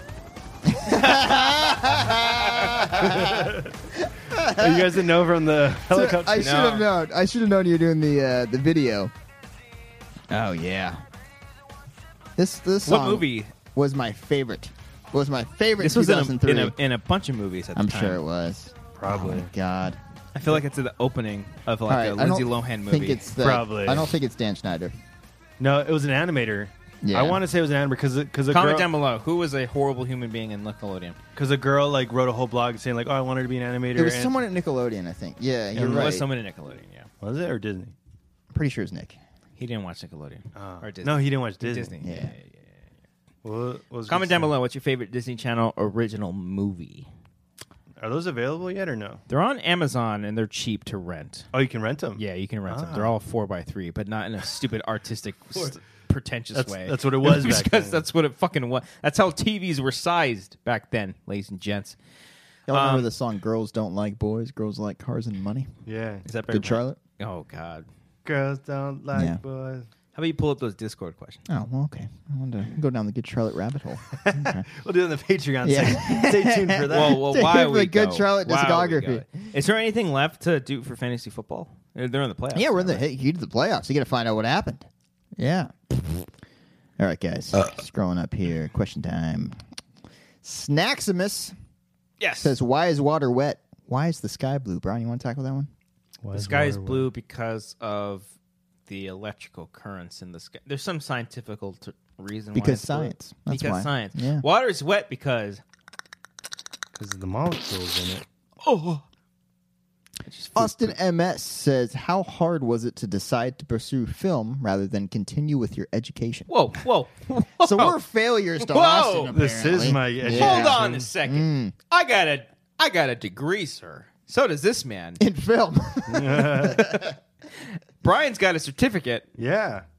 Oh, you guys didn't know from the helicopter. I should have known. I should have known you were doing the uh, the video. Oh yeah. This this What song movie? was my favorite. Was my favorite. This was in a, 2003. in a in a bunch of movies at the I'm time. sure it was. Oh Probably. my god. I feel like it's the opening of like All right, a I Lindsay don't Lohan movie. think it's the, Probably. I don't think it's Dan Schneider. No, it was an animator. Yeah. I want to say it was an animator because because a Comment girl down below who was a horrible human being in Nickelodeon. because a girl like wrote a whole blog saying like oh I wanted to be an animator. It was and- someone at Nickelodeon, I think. Yeah, you're There right. was someone in Nickelodeon. Yeah, was it or Disney? I'm pretty sure it's Nick. he didn't watch Nickelodeon Uh, or Disney. No, he didn't watch Disney. Disney. Yeah. Yeah. yeah, yeah. What was Comment down below. What's your favorite Disney Channel original movie? Are those available yet or no? They're on Amazon and they're cheap to rent. Oh, you can rent them. Yeah, you can rent them. They're all four by three, but not in a stupid artistic, st- pretentious That's- way. that's what it was back because then. that's what it fucking was. That's how TVs were sized back then, ladies and gents. Y'all Um, remember the song "Girls Don't Like Boys, Girls Like Cars and Money"? Yeah. Is that Barry Good Charlotte. White? Oh God! Girls don't like Yeah. boys. How about you pull up those Discord questions? Oh well, okay. I wanted to go down the Good Charlotte rabbit hole. Okay. We'll do it on the Patreon. Yeah. section. Stay tuned for that. Whoa, whoa! Take Why the we Good go? Charlotte Why we discography. go? Is there anything left to do for fantasy football? They're they're in the playoffs. yeah, we're in now, the hey, heat of the playoffs. You got to find out what happened. Uh. Yeah. All right, guys. Scrolling up here. Question time. Snaximus right? yes. says, "Why is water wet? Why is the sky blue?" Brian, you want to tackle that one? the sky is blue because of the electrical currents in the sky. There's some scientific t- reason why Because it's blue. science. That's because why. science. Yeah. Water is wet because because of the molecules in it. Austin MS says, "How hard was it to decide to pursue film rather than continue with your education?" Whoa, whoa. whoa. So we're failures to Whoa. Austin. Apparently. This is my Yeah. Hold on a Mm-hmm. second. I got a I got a degree, sir. So does this man. in film. Brian's got a certificate Yeah.